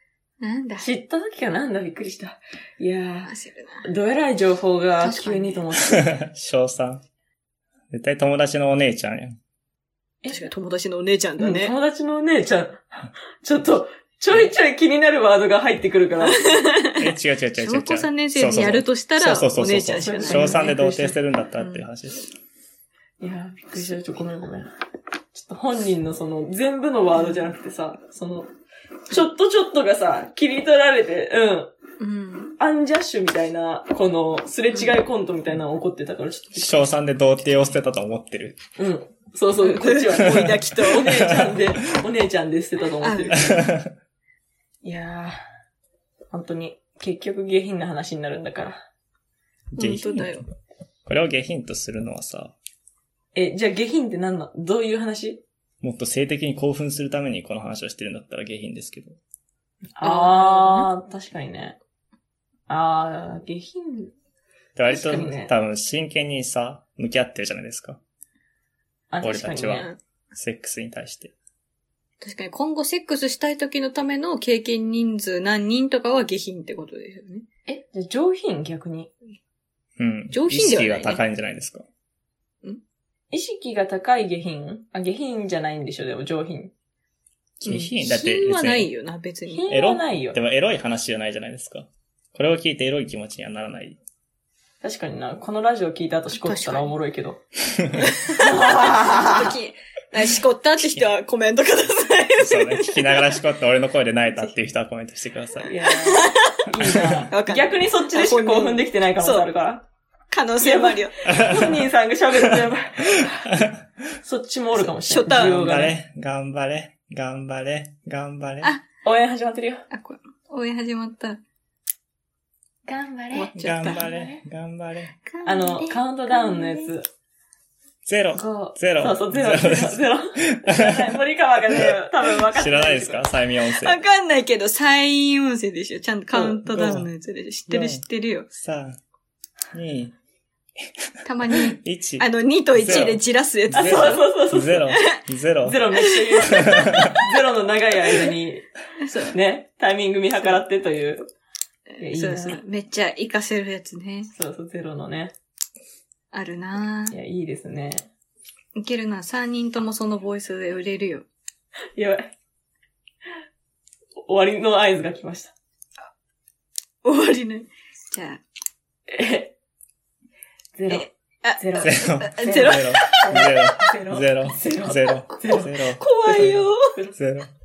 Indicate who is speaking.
Speaker 1: あ、なんだ。
Speaker 2: 知った時はなんだびっくりした。いや
Speaker 1: 焦るな。
Speaker 2: ー、どえらい情報が
Speaker 1: 確かに
Speaker 2: 急にと思って。
Speaker 3: 小3。絶対友達のお姉ちゃんやん。
Speaker 2: え
Speaker 1: 確かに友達のお姉ちゃんだ
Speaker 2: うん
Speaker 1: ね。
Speaker 2: 友達のお姉ちゃん、ちょっと、ちょいちょい気になるワードが入ってくるから。
Speaker 3: え、違う違う違う違う違
Speaker 1: 小
Speaker 3: う。
Speaker 1: 学校3年生でやるとしたら、
Speaker 3: そうそうそ
Speaker 1: お
Speaker 3: うそう
Speaker 1: 姉ちゃんしかない。
Speaker 3: 小3で同棲してるんだったらっていう話です。
Speaker 2: いやー、びっくりした。ちょ、ごめんごめん。ちょっと本人のその、全部のワードじゃなくてさ、その、ちょっとちょっとがさ、切り取られて、うん、
Speaker 1: うん。
Speaker 2: アンジャッシュみたいな、この、すれ違いコントみたいなの起こってたから、ちょっとびっ
Speaker 3: 小3で童貞を捨てたと思って る。
Speaker 2: くり、うん。そうそう、こっ ちは、
Speaker 1: 追い
Speaker 2: お
Speaker 1: 抱きと。
Speaker 2: 姉ちゃんで、お姉ちゃんで捨てたと思ってる。いやー、本当に、結局下品な話になるんだから。
Speaker 3: 下
Speaker 1: 本
Speaker 3: 品
Speaker 1: 当だよ。
Speaker 3: これを下品とするのはさ、
Speaker 2: え、じゃあ下品って何なのどういう話
Speaker 3: もっと性的に興奮するためにこの話をしてるんだったら下品ですけど。
Speaker 2: あー、確かにね。あー、下品。
Speaker 3: で割と、
Speaker 2: 確かにね
Speaker 3: 多分真剣にさ、向き合ってるじゃないですか。
Speaker 2: あ、
Speaker 3: 俺
Speaker 2: 確か
Speaker 3: た
Speaker 2: に
Speaker 3: ち
Speaker 2: ね
Speaker 3: は。
Speaker 1: うん
Speaker 3: セックスに対して。
Speaker 1: 確かに今後セックスしたい時のための経験人数何人とかは下品ってことですよね。
Speaker 2: え、じゃあ上品逆に。
Speaker 3: うん。
Speaker 1: 上品ではな
Speaker 3: 意識が
Speaker 1: いね
Speaker 3: 高いんじゃないですか。
Speaker 2: 意識が高い下品あ、下品じゃないんでしょ、でも上品。
Speaker 3: 気にし
Speaker 1: う
Speaker 3: なんい。だって別に、
Speaker 1: 品はないよな、別 に。
Speaker 2: 品はない よ
Speaker 3: で。もエロい話じゃないじゃないですか。これを聞いてエロい気持ちにはならない。
Speaker 2: 確かにな、このラジオ聞いた後しこったらおもろいけど。
Speaker 1: 時々しこったって人はコメントください。
Speaker 3: そうね。聞きながらしこって俺の声で泣いたっていう人はコメントしてくださ
Speaker 2: い
Speaker 3: い。
Speaker 2: やーいいな
Speaker 1: わかんない
Speaker 2: 逆にそっちでしか興奮できてない可能性あるから。
Speaker 1: 可能性もあるよ。
Speaker 2: 本人さんが喋って れば。そっちもおるかもしれない。
Speaker 1: 初
Speaker 2: 需
Speaker 1: 対
Speaker 2: 要
Speaker 3: 頑
Speaker 2: が
Speaker 3: 張
Speaker 2: ね。
Speaker 3: れ、頑張れ、頑張れ、頑張れ。
Speaker 1: あ
Speaker 2: 応援始まってるよ。
Speaker 1: あ、これ、応援始まった。
Speaker 4: 頑張
Speaker 1: 終わっ
Speaker 4: れ。
Speaker 1: ちゃっ
Speaker 3: 頑
Speaker 1: た。
Speaker 3: 張れ、頑張れ。
Speaker 2: あの、カウントダウンのやつ。
Speaker 3: ゼロ。
Speaker 2: こう
Speaker 3: ゼロ
Speaker 2: そうそう、ゼロ、ゼロ、ゼ ロ。知らない森川がね、多分分かって
Speaker 3: 知らないですか催眠音声
Speaker 1: わ。かんないけど、サイン音声でしょ。ちゃんとカウントダウンのやつでしょ。知って
Speaker 3: う
Speaker 1: る
Speaker 3: ん
Speaker 1: 知ってるよ。
Speaker 3: 三、二、
Speaker 1: たまに、
Speaker 3: 一、
Speaker 1: あの、2と1でじらすやつ
Speaker 2: あ、。そうそうそうそう。
Speaker 3: ゼロ、ゼロ
Speaker 2: ゼ。ロめっちゃ言う。ゼロの長い間に、
Speaker 1: そう。
Speaker 2: ね、タイミング見計らってという。いやいい
Speaker 1: そう
Speaker 2: です
Speaker 1: そ
Speaker 2: ね
Speaker 1: う。めっちゃ活かせるやつね。
Speaker 2: そうそう、ゼロのね。
Speaker 1: あるないぁ。
Speaker 2: や、いいですね。
Speaker 1: いけるな。3人ともそのボイスで売れるよ。
Speaker 2: やばい。終わりの合図が来ました。
Speaker 1: 終わりない。じゃ
Speaker 2: えゼロ、
Speaker 1: あ、あ、
Speaker 2: ゼロ、
Speaker 3: ゼ
Speaker 2: ゼ
Speaker 3: ロ、
Speaker 1: あゼ
Speaker 3: ゼロ、
Speaker 1: ロ。
Speaker 3: ゼロ、
Speaker 2: ロ、
Speaker 3: ゼロ、ゼロ、ゼロ、
Speaker 2: ゼロ
Speaker 3: ゼロ、
Speaker 1: 怖いよ。
Speaker 3: ゼロ。